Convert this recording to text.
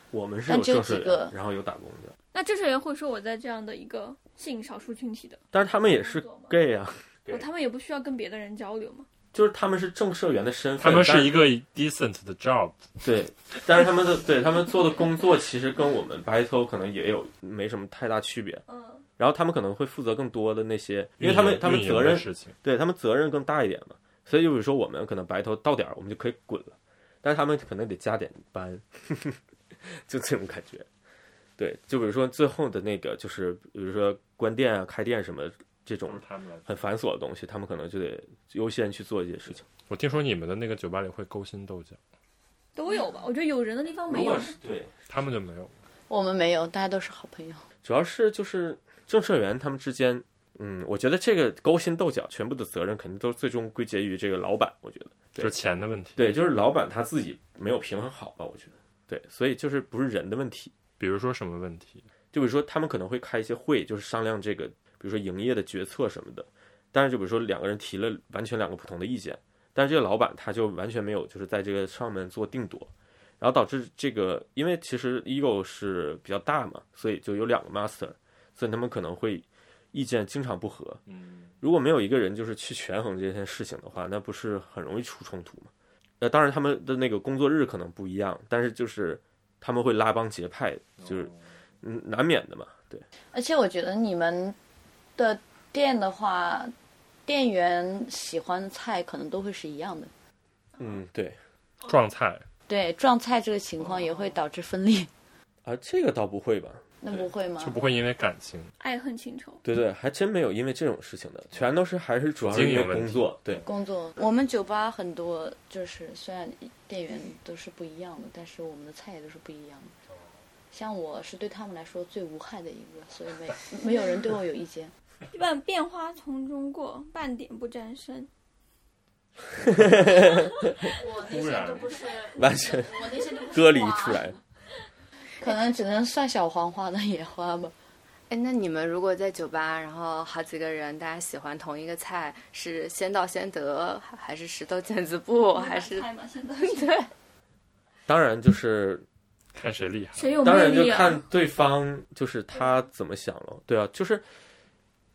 我们是但有只有正式几的个，然后有打工的，那正式人会说我在这样的一个性少数群体的，哦但是他们也是 gay 啊，对他们也不需要跟别的人交流嘛。就是他们是正社员的身份，他们是但一个 decent 的 job，对，但是他们的对他们做的工作其实跟我们 battle 可能也有没什么太大区别，嗯，然后他们可能会负责更多的那些，因为他运们营他们运营责的任事情，对他们责任更大一点嘛，所以就比如说我们可能白头到点儿我们就可以滚了，但是他们可能得加点班， 就这种感觉。对，就比如说最后的那个就是比如说关店啊、开店什么这种他们来。很繁琐的东西，他们可能就得优先去做一些事情。我听说你们的那个酒吧里会勾心斗角，都有嗯吧？我觉得有人的地方没有。对，他们就没有。我们没有，大家都是好朋友。主要是就是正社员他们之间，嗯，我觉得这个勾心斗角全部的责任肯定都最终归结于这个老板，我觉得。对就是钱的问题，对，就是老板他自己没有平衡好吧，我觉得。对，所以就是不是人的问题，比如说什么问题？就比如说他们可能会开一些会，就是商量这个，比如说营业的决策什么的。但是就比如说两个人提了完全两个不同的意见，但是这个老板他就完全没有就是在这个上面做定夺，然后导致这个，因为其实 ego 是比较大嘛，所以就有两个 master，所以他们可能会意见经常不合。嗯，如果没有一个人就是去权衡这件事情的话，那不是很容易出冲突吗？呃，当然他们的那个工作日可能不一样，但是就是他们会拉帮结派，就是嗯难免的嘛。对，而且我觉得你们的店的话，店员喜欢的菜可能都会是一样的。嗯，对撞菜，对，撞菜这个情况也会导致分裂，啊，这个倒不会吧？那不会吗就？不会因为感情。哦爱恨情仇，对对，还真没有因为这种事情的，全都是还是主要是因为工作。对，工作，我们酒吧很多就是虽然店员都是不一样的，但是我们的菜也都是不一样的。像我是对他们来说最无害的一个，所以没没有人对我有意见。万变花丛中过，半点不沾身。我那些都不是，完全我那些都不隔离出来。可能只能算小黄花的野花吧。哎，那你们如果在酒吧，然后好几个人，大家喜欢同一个菜，是先到先得，还是石头剪子布，还是菜嘛，现在对？当然就是看谁厉害。谁有当魅然就力啊？看对方就是他怎么想了，对啊，就是